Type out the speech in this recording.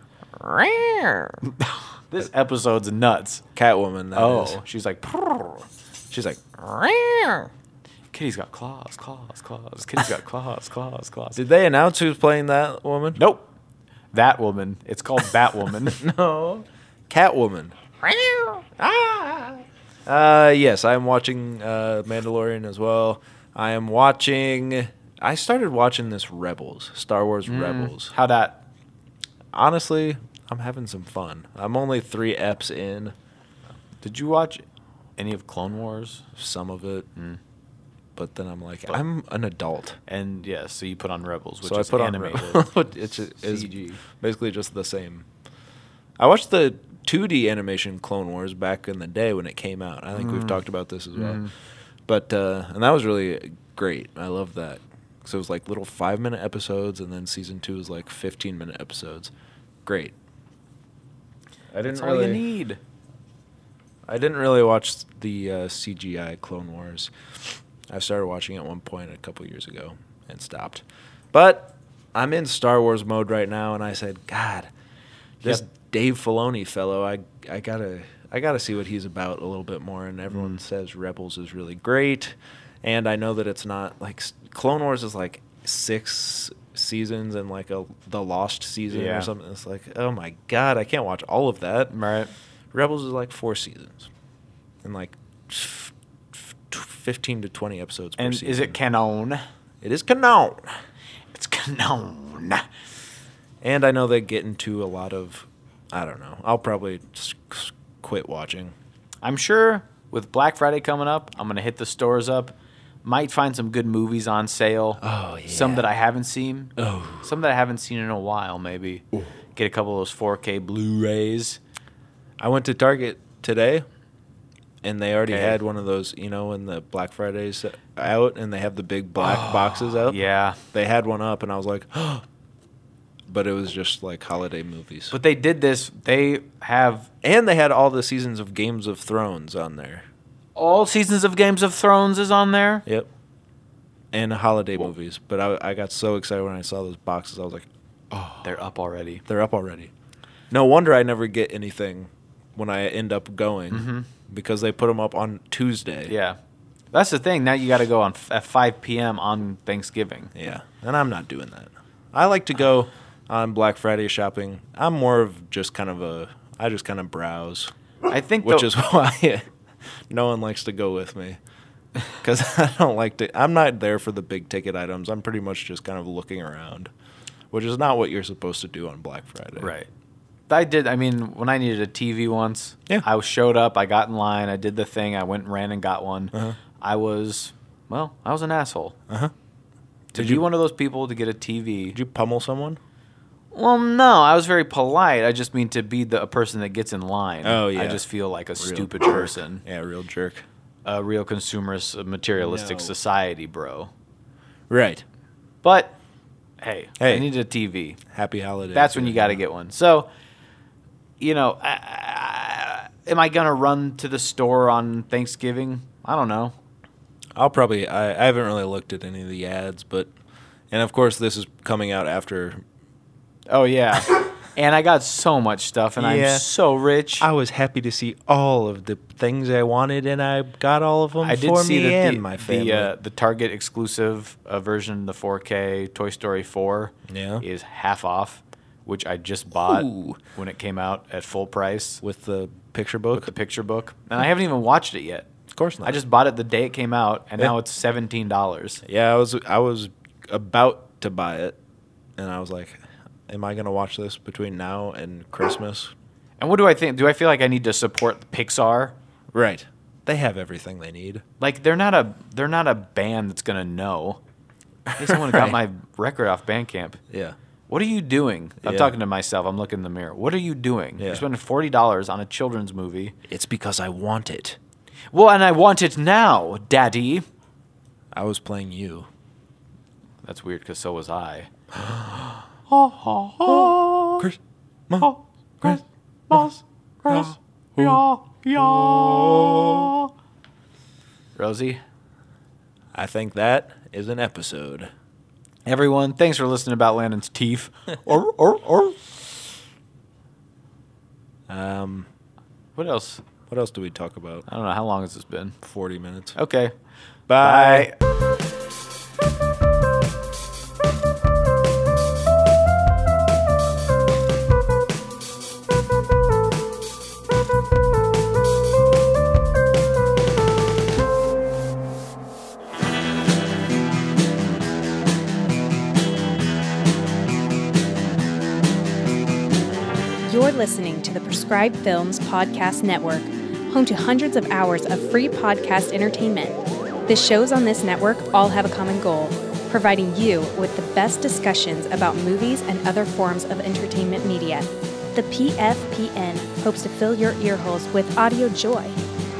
This episode's nuts. Catwoman. that Oh, is. she's like, "Prrr." she's like, Kitty's got claws, claws, claws. Kitty's got claws, claws, claws. did they announce who's playing that woman? nope. That woman. Oh, It's called Batwoman. No, Catwoman. Ah. Uh, yes, I am watching uh, Mandalorian as well. I am watching. I started watching this Rebels, Star Wars Mm. Rebels. How that? Honestly, I'm having some fun. I'm only three eps in, Did you watch any of Clone Wars? some of it, but then I'm like, I'm an adult, And yes, so you put on Rebels, which so I is put animated. on Rebels. it's, it's CG. basically just the same. I watched the 2D animation Clone Wars back in the day when it came out. I think Mm. we've talked about this as well. Mm-hmm. But uh, and that was really great. I love that. So it was like little five minute episodes, and then season two was like 15 minute episodes. Great. I didn't That's all really. you need. I didn't really watch the uh, CGI Clone Wars. I started watching at one point a couple years ago and stopped. But I'm in Star Wars mode right now, and I said, God, this Yep. Dave Filoni fellow, I I gotta I gotta see what he's about a little bit more. And Mm-hmm. everyone says Rebels is really great, and I know that it's not like s- Clone Wars is like six seasons and like a the lost season Yeah. or something. It's like, oh my God, I can't watch all of that. Right. Rebels is like four seasons, and like f- f- tw- fifteen to twenty episodes. per And season. is it canon? It is canon. It's canon. And I know they get into a lot of, I don't know. I'll probably just s- quit watching. I'm sure with Black Friday coming up, I'm gonna hit the stores up. Might find some good movies on sale. Oh, yeah. Some that I haven't seen. Oh. Some that I haven't seen in a while. Maybe get a couple of those 4K Blu-rays. I went to Target today, and they already Okay. had one of those. You know, when the Black Fridays out, and they have the big black boxes out. Oh, Yeah. they had one up, and I was like, but it was just like holiday movies. But they did this. They have and they had all the seasons of Games of Thrones on there. all seasons of Games of Thrones is on there. Yep. And holiday movies. But I, I got so excited when I saw those boxes. I was like, They're up already. they're up already. No wonder I never get anything when I end up going because they put them up on Tuesday. Yeah. That's the thing. Now you got to go on f- at 5 p.m. on Thanksgiving. Yeah. And I'm not doing that. I like to go on Black Friday shopping. I'm more of just kind of a, I just kind of browse, I think which the- is why no one likes to go with me. Because I don't like to, I'm not there for the big ticket items. I'm pretty much just kind of looking around, which is not what you're supposed to do on Black Friday. right. I did. I mean, when I needed a TV once, Yeah. I showed up. I got in line. I did the thing. I went and ran and got one. Uh-huh. I was, well, I was an asshole. Uh-huh. To Did be you- one of those people to get a TV. Did you pummel someone? Well, no, I was very polite. I just mean to be the a person that gets in line. Oh, I yeah. just feel like a stupid person. Yeah, real jerk. A real consumerist, uh, materialistic No. society, bro. Right. But hey, I Hey. needed a TV. Happy holidays. That's when you got to Yeah. get one. So, you know, I, I, am I gonna run to the store on Thanksgiving? I don't know. I'll probably. I, I haven't really looked at any of the ads, but, and of course this is coming out after. Oh yeah, and I got so much stuff, and Yeah. I'm so rich. was happy to see all of the things I wanted, and I got all of them I did see that the, the, uh, the Target exclusive uh, version, the 4K Toy Story 4, Yeah. is half off, which I just bought Ooh. when it came out at full price with the picture book. with the picture book, and I haven't even watched it yet. of course not. I just bought it the day it came out, and Yeah. now it's seventeen dollars. Yeah, I was. I was about to buy it, and I was like, "Am I gonna watch this between now and Christmas?" And what do I think? Do I feel like I need to support Pixar? Right. They have everything they need. Like they're not a they're not a band that's gonna know. Hey, someone Right. got my record off Bandcamp. Yeah. What are you doing? I'm Yeah. talking to myself. I'm looking in the mirror. What are you doing? Yeah. You're spending forty dollars on a children's movie. It's because I want it. Well, and I want it now, Daddy. I was playing you. That's weird because so was I. Chris, Ma, Chris, Moss, Chris. Rosie. I think that is an episode. Everyone, thanks for listening about Landon's teeth. or or or. Um, What else? what else do we talk about? I don't know. How long has this been? Forty minutes. Okay. Bye. Bye. Thank you. You're listening to the Prescribed Films Podcast Network, home to hundreds of hours of free podcast entertainment. The shows on this network all have a common goal providing you with the best discussions about movies and other forms of entertainment media. The PFPN hopes to fill your earholes with audio joy.